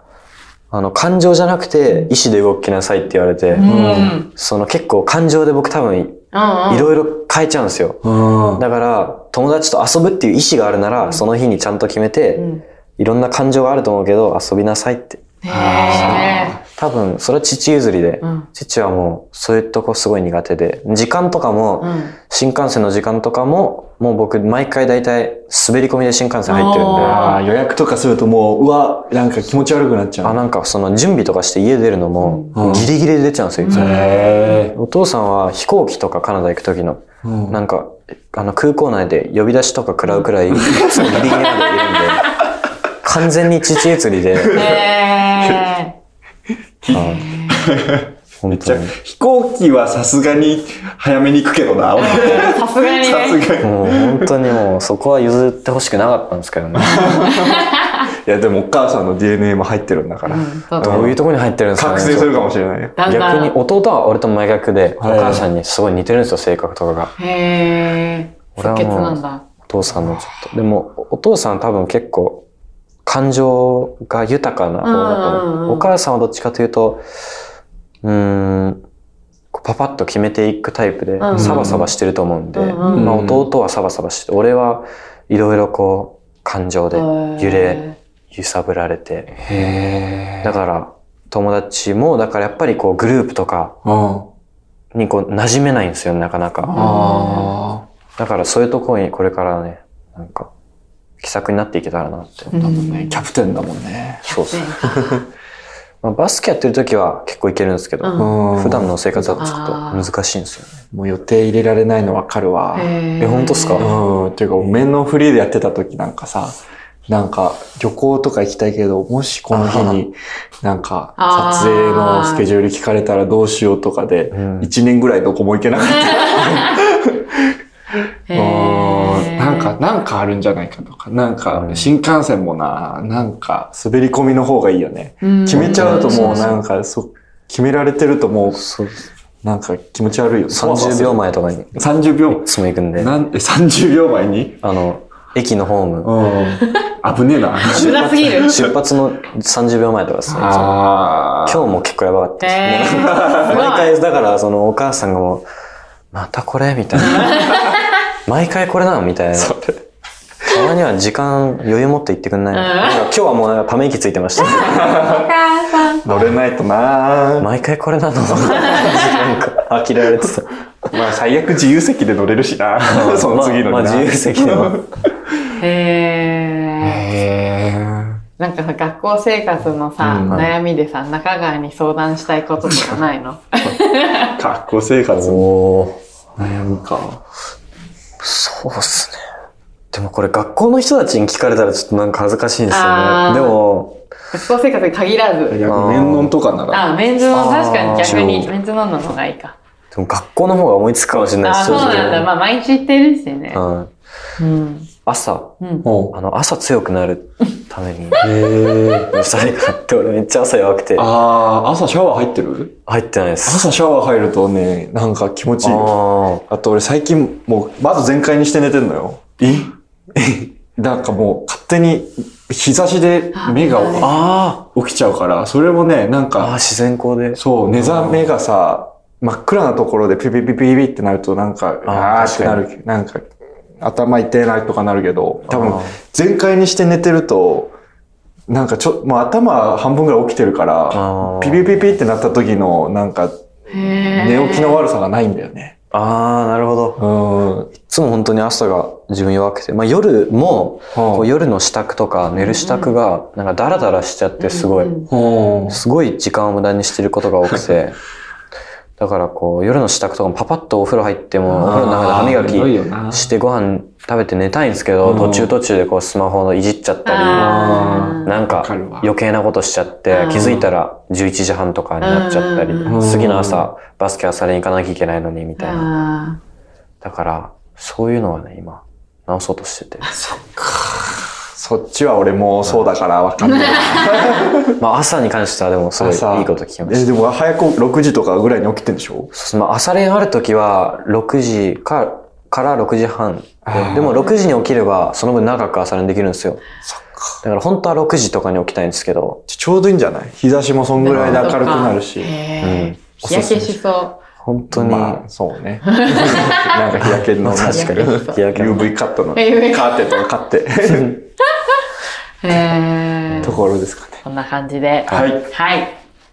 あの、感情じゃなくて、意思で動きなさいって言われてう、ん。うんその結構感情で僕多分、うん。いろいろ変えちゃうんですよ。うん。だから、友達と遊ぶっていう意思があるなら、その日にちゃんと決めて、うんいろんな感情があると思うけど、遊びなさいって。へえ。多分、それは父譲りで、うん父はもう、そういうとこすごい苦手で、時間とかも、うん新幹線の時間とかも、もう僕、毎回大体、滑り込みで新幹線入ってるんで、ああー予約とかするともう、うわ、なんか気持ち悪くなっちゃう。なんかその準備とかして家出るのもうん、ギリギリで出ちゃうんですよ、いつも。へお父さんは飛行機とかカナダ行く時の、ーうんなんか、あの空港内で呼び出しとか食らうくらい、いつもギリギリ までいるんで、完全に父移りで、へえ。はい本じ当ゃあに。飛行機はさすがに早めに行くけどな、 俺さすがにさね。すがに。もう本当にもうそこは譲ってほしくなかったんですけど ね。いや、でもお母さんの DNA も入ってるんだから。うんそうだどういうところに入ってるんですかね。覚醒するかもしれないよ。だんだ逆ん。に弟は俺と真逆で、おはい母さんにすごい似てるんですよ、性格とかが。へー。俺は即もう決なんだ。お父さんのちょっと。でも、お父さんは多分結構、感情が豊かな方だとうんうん思うんう。お母さんはどっちかというと、うーん、こうパパッと決めていくタイプでう、んサバサバしてると思うんで、うんうんまあ弟はサバサバして、俺はいろいろこう、感情で揺れ、揺さぶられて、へだから、友達も、だからやっぱりこう、グループとかあにこう、馴染めないんですよね、なかなか。あだからそういうところにこれからね、なんか、気さくになっていけたらなって。うん。ー。キャプテンだもんね。そうですね。まあ、バスケやってる時は結構いけるんですけど、うん普普段段の生活だとちょっと難しいんですよね。もう予定入れられないのわかるわ。ええ本当っすかうん。っていうか、面のフリーでやってた時なんかさ、なんか旅行とか行きたいけど、もしこの日になんかあー撮影のスケジュール聞かれたらどうしようとかで、うん1年ぐらいどこも行けなかった。へうーんなんか、なんかあるんじゃないかとか、なんかうん新幹線もな、なんか滑り込みの方がいいよね。うん決めちゃうとそもうそなんか、そう、決められてるともそうう、なんか気持ち悪いよ。 30秒。前とかにい30秒。つも行くんで、なんで30秒前にあの、駅のホーム、うん。危ねえな。うざすぎ る。出発の30秒前とかですね。いつもあ今日も結構やばかったですへね。ー毎回、だから、そのお母さんがもう、またこれみたい な。毎回これなのみたいな。そたまには時間余裕持って行ってくんないの、うんなんか今日はもうなんかため息ついてました。 お母さん。乗れないとな毎回これ なのなんか、呆れられてた。まあ最悪自由席で乗れるしな その次のまあ、まあ自由席で も。へー。へーなんかさ、学校生活のさ、うん悩みでさ、中川に相談したいこととかない の学校生活もおー悩むか。そうっすね。でもこれ学校の人たちに聞かれたらちょっとなんか恥ずかしいんですあーよね。でも、学校生活に限らいず。や、面論とかなら。あ、メンズの、確かに逆あに、ーメンズ飲んだのがいいか。でも学校の方が思いつくかもしれないあ、です、そうなんだ。まあ、毎日行ってるしね。うんうん。朝、うん。おあの、朝強くなるために、へー二人があって俺 めっちゃ朝弱くて、あー、朝シャワー入ってる入ってないです。朝シャワー入るとね、なんか気持ちいいよ。ああと俺最近もう窓全開にして寝てんのよ。え なんかもう勝手に日差しで目があはいあー起きちゃうから、それもね、なんーあー、か、自然光で。そう、目覚めがさ、真っ暗なところでピピピピピってなるとなんか、あーあーってなる、なんか、頭痛いなとかなるけど、多分あー全開にして寝てると、なんかちょ、もう頭半分ぐらい起きてるかあらー、ピピピピってなった時のなんか、へー寝起きの悪さがないんだよね。ああ、なるほど。うん。いつも本当に朝が自分弱くて、まあ夜も、こうは夜の支度とか寝る支度がなんかダラダラしちゃってすごい、うんあうんすごい時間を無駄にしてることが多くてだからこう夜の支度とかもパパッとお風呂入ってもお風呂の中で歯ひどい磨よなきしてご飯食べて寝たいんですけどうん途中途中でこうスマホのいじっちゃったりあーなんわかかるわ余計なことしちゃっうてん気づいたら11時半とかになっちゃったりうん次の朝バスケ朝練行かなきゃいけないのにみたいあなだからそういうのはね今直そうとしてて。そっちは俺もそうだからわかんない。まあ朝に関してはでもすごい朝いいこと聞きましたえ、。でも早く6時とかぐらいに起きてんでしょそうまあ、朝練ある時は、6時か、から6時半あー。でも6時に起きれば、その分長く朝練できるんですよ。だから本当は6時とかに起きたいんですけど、ちょうどいいんじゃない日差しもそんー。ぐらいで明るくなるし。へうーん日焼けしそ本当に、まあ、そうね。なんか日焼けの、まあ確かに日焼けの UV カットのカ UV ーテンとか買って、う。へーところですかね。こんな感じで。はいはい。